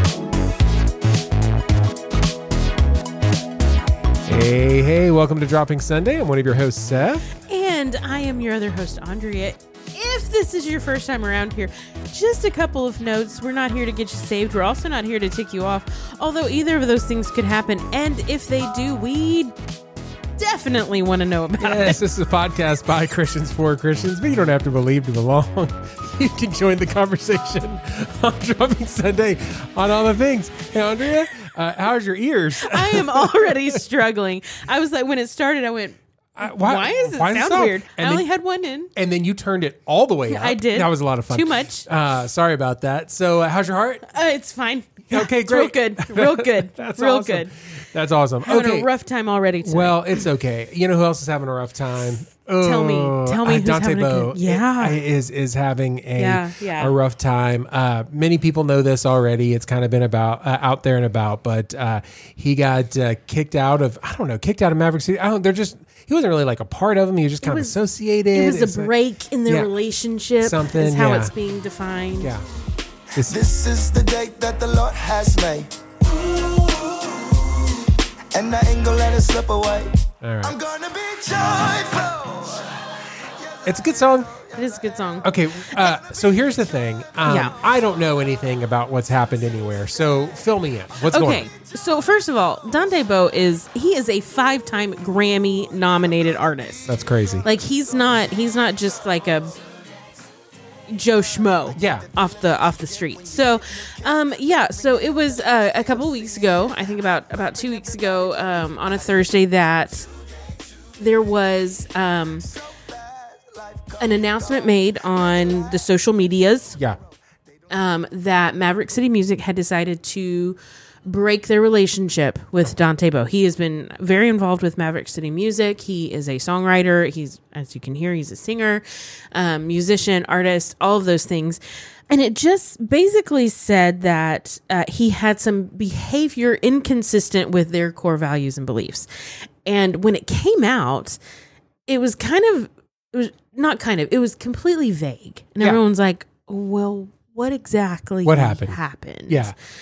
Hey, hey, welcome to Dropping Sunday. I'm one of your hosts, Seth. And I am your other host, Andrea. If this is your first time around here, just a couple of notes. We're not here to get you saved. We're also not here to tick you off. Although either of those things could happen. And if they do, we definitely want to know about it. Yes, this is a podcast by Christians for Christians, but you don't have to believe to belong. You can join the conversation on Dropping Sunday on all the things. Hey, Andrea, uh, how's your ears? I am already struggling. I was like, when it started, I went, I- why, does it why sound up? weird? And I then- only had one in. and then you turned it all the way up. I did. That was a lot of fun. Too much. Uh, sorry about that. So, uh, how's your heart? Uh, it's fine. Okay, It's real great. good. Real good. That's real awesome. good. That's awesome. Having okay. a rough time already. Tonight. well, it's okay. You know who else is having a rough time? Tell me. Oh, Tell me uh, who's Dante having a Bo good- Yeah. i- is is having a Yeah, yeah. a rough time. Uh, many people know this already. It's kind of been about uh, out there and about, but uh, he got uh, kicked out of I don't know, kicked out of Maverick City. I don't. They're just he wasn't really like a part of them. He was just kind was- of associated. It was It's a like- break in their yeah. relationship. Something, is how yeah. it's being defined. yeah. This- This is the day that the Lord has made. And I ain't gonna let it slip away. all right. I'm gonna be joyful. It's a good song. It is a good song. Okay, uh, so here's the thing. Um, Yeah. I don't know anything about what's happened anywhere, so fill me in. What's going Okay, on? so first of all, Dante Bo is he is a five-time Grammy-nominated artist. That's crazy. Like he's not he's not just like a Joe Schmo. Yeah. Off the off the street. So um yeah, so it was uh, a couple weeks ago, I think about about 2 weeks ago um on a Thursday that there was um an announcement made on the social medias yeah. um, that Maverick City Music had decided to break their relationship with Don Tabo. He has been very involved with Maverick City Music. He is a songwriter. He's, as you can hear, he's a singer, um, musician, artist, all of those things. And it just basically said that uh, he had some behavior inconsistent with their core values and beliefs. And when it came out, it was kind of it was not kind of it was completely vague and Yeah. everyone's like well what exactly What happened? happened Yeah.